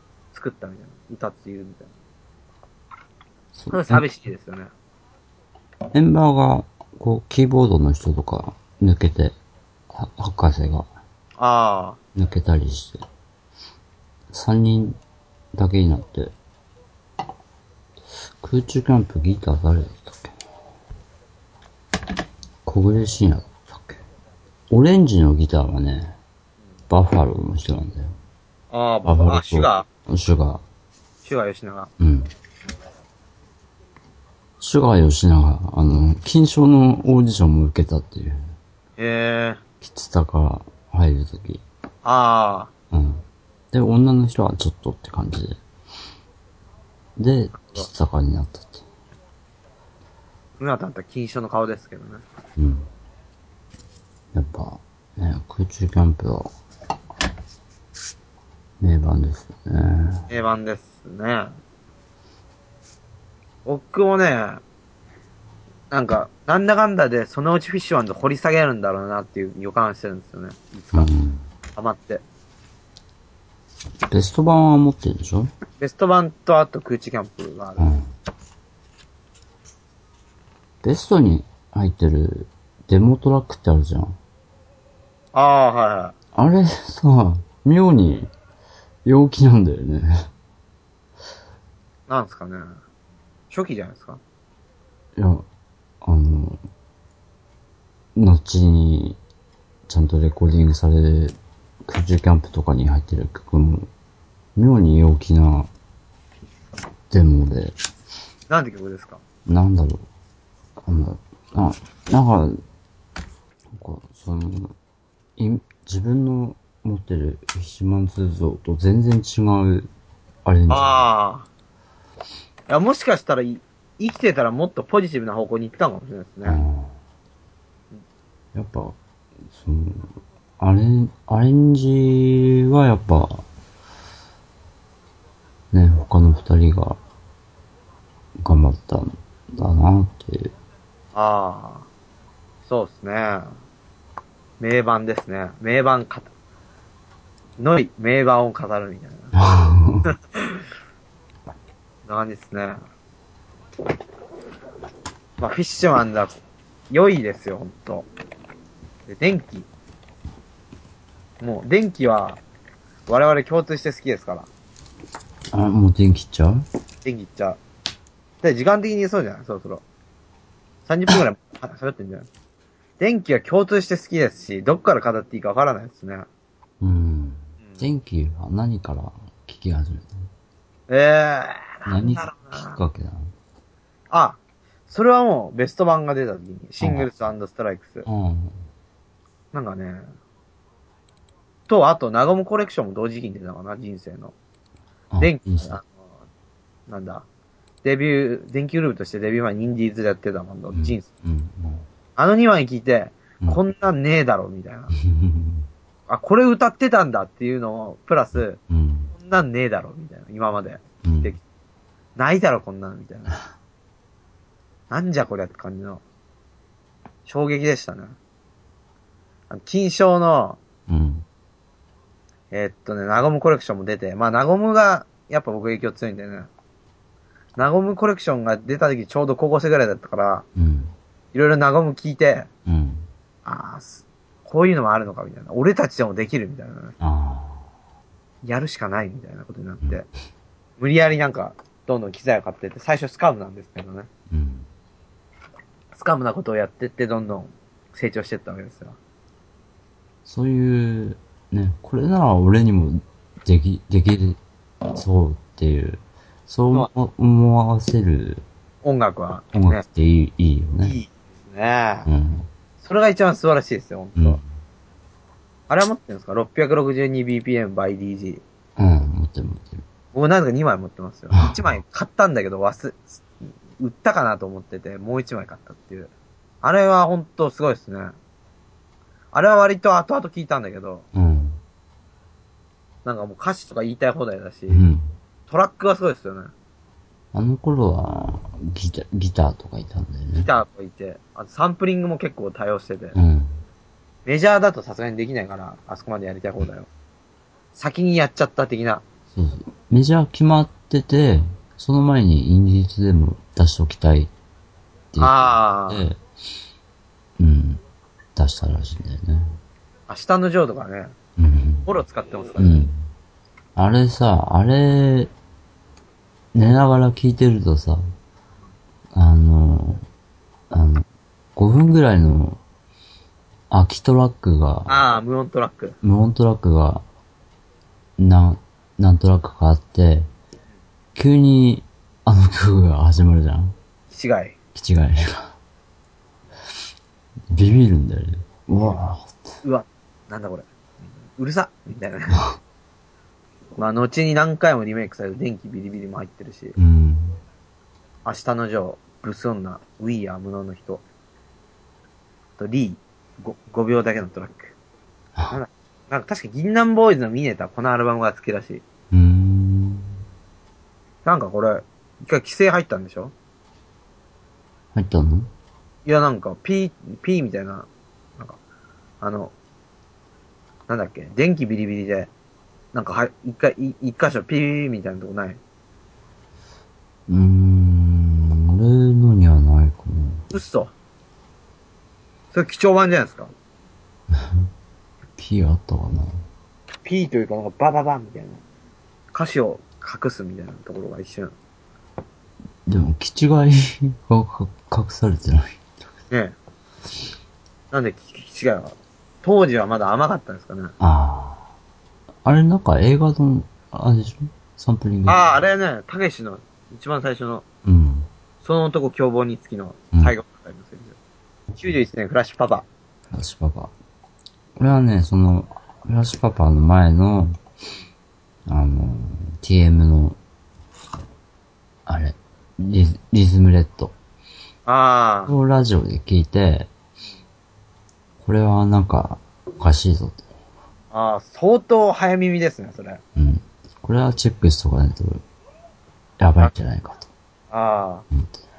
作ったみたいな。歌っていうみたいな。そそれは寂しいですよね。メンバーが、こう、キーボードの人とか抜けて、は博士が。あ抜けたりして、三人だけになって、空中キャンプギター誰だったっけ小暮慎也だったっけオレンジのギターはね、バッファローの人なんだよ。あ。ああ、バッファローあ、シュガー。シュガー、シュガー吉永。ー。うん。シュガー吉永、あの、金賞のオーディションも受けたっていう。ええ吉高入るとき。ああ、うん。で、女の人はちょっとって感じで。で、吉高になったって。ルナタンとは金賞の顔ですけどね。うん。やっぱ、ね、空中キャンプは、名盤ですよね。定番ですね。僕もね、なんか、なんだかんだで、そのうちフィッシュワンズ掘り下げるんだろうなっていう予感してるんですよね。いつうか。ん。ハマって。ベスト版は持ってるでしょベスト版とあと空中キャンプがあるう。ん。ベストに入ってるデモトラックってあるじゃん。ああ、はいはあい。れさ、妙に陽気なんだよね。なんですかね。初期じゃないですか。いや、あの、後にちゃんとレコーディングされる空中キャンプとかに入ってる曲も、妙に陽気なデモで、なんて曲ですかなんだろう。あの、あ、なんか、なんか、その、い自分の持ってるフィッシュマンズ像と全然違う、あれに。ああ。いや、もしかしたらい、生きてたらもっとポジティブな方向に行ったのかもしれないですうね。んやっぱ、その、アレン、アレンジはやっぱ、ね、他の二人が頑張ったんだなっていう。ああ。そうですね。名盤ですね。名盤か、のい、名盤を語るみたいな。そんな感じですね。まあ、フィッシュマンだ。良いですよ、ほんと。で、電気。もう、電気は、我々共通して好きですから。あ、もう電気切っちゃう電気いっちゃう。で、時間的にそうじゃないそろそろ。30分 くらいあ喋ってんじゃない電気は共通して好きですし、どっから語っていいかわからないですね。うん。電気は何から聞き始めたのええー、なん何だろうきっな。かけなのあ、それはもうベスト版が出た時に、シングルスストライクス。うん。なんかね、と、あと、ナゴムコレクションも同時期に出たかな、人生の。あ電気いいっす、ねあの、なんだ、デビュー、電気グループとしてデビュー前にインディーズでやってたもんの、人生。うん。あの2枚聞いて、うんこんなんねえだろ、みたいな。うん。あ、これ歌ってたんだっていうのを、プラス、うん。こんなんねえだろ、みたいな、今まで。うんでないだろ、こんなの、みたいな。なんじゃこりゃって感じの、衝撃でしたね。あの金賞の、うん。えーっとね、ナゴムコレクションも出て、まあ、ナゴムが、やっぱ僕影響強いんだよね。ナゴムコレクションが出た時ちょうど高校生ぐらいだったから、うん。いろいろナゴム聞いて、うん。ああ、すこういうのもあるのか、みたいな。俺たちでもできる、みたいなね。あやるしかないみたいなことになって、無理やりなんか、どんどん機材を買ってって、最初スカムなんですけどね。あ。うん。スカムなことをやってって、どんどん成長していったわけですよ。そういう、ね、これなら俺にもでき、できる、そうっていう、そう思思わせる音楽は、音ね楽っ、ていい,、いいよね。いいですねう。ん。それが一番素晴らしいですよ、う本ん当。あれは持ってるんですか ?662bpm by DG。うん、持ってる持ってる。僕なんか2枚持ってますよ。1枚買ったんだけど、忘れ、売ったかなと思ってて、もう1枚買ったっていう。あれは本当すごいですね。あれは割と後々聞いたんだけど、うん。なんかもう歌詞とか言いたい放題だし、うん。トラックがすごいですよね。あの頃は、ギター、ギターとかいたんだよね。ギターといて、あとサンプリングも結構多用しててう、ん。メジャーだとさすがにできないから、あそこまでやりたいことだよ。先にやっちゃった的な。そうそう。メジャー決まってて、その前にインディーズでも出しておきたいって言ああ、って、うん。出したらしいんだよね。明日のジョーとかね、うん。ボロ使ってますかうらね。ん。あれさ、あれ、寝ながら聞いてるとさ、あの、あの、5分ぐらいの空きトラックが、ああ、無音トラック。無音トラックが、な、何トラックかあって、急にあの曲が始まるじゃん違い。気違いが。ビビるんだよね。うわーって。うわ、なんだこれ。うるさみたいな。 まあ、後に何回もリメイクされる電気ビリビリも入ってるし、うん。明日のジョー、ブス女、ウィーアー無能の人、あとリー5、5秒だけのトラック。なんだなんか確か銀杏ボーイズのミネタ、このアルバムが好きらしい。うーん。なんかこれ、一回規制入ったんでしょ入ったのいや、なんか、P、P みたいな、なんか、あの、なんだっけ、電気ビリビリで、なんか、はい、一回、い一箇所ピーみたいなとこないうーん。俺のにはないかな。嘘それ貴重版じゃないですか P あったかな。 ?P というか、なんか、バババンみたいな。歌詞を隠すみたいなところが一緒なのでも、気違い がか隠されてない。ねえ。なんで、きき違いは。当時はまだ甘かったんですかね。ああ。あれ、なんか映画の、あれでしょサンプリング。ああ、あれね、たけしの、一番最初の、うん。その男凶暴につきの最後の回のせいですよ91年フラッシュパパ。フラッシュパパ。俺はね、その、フラッシュパパの前の、あの、TM の、あれ、リズリズムレッド。あこれをラジオで聞いて、これはなんか、おかしいぞと。あ、ああ、相当早耳ですね、それ。あうん。これはチェックしとかないと、やばいんじゃないかと。あ、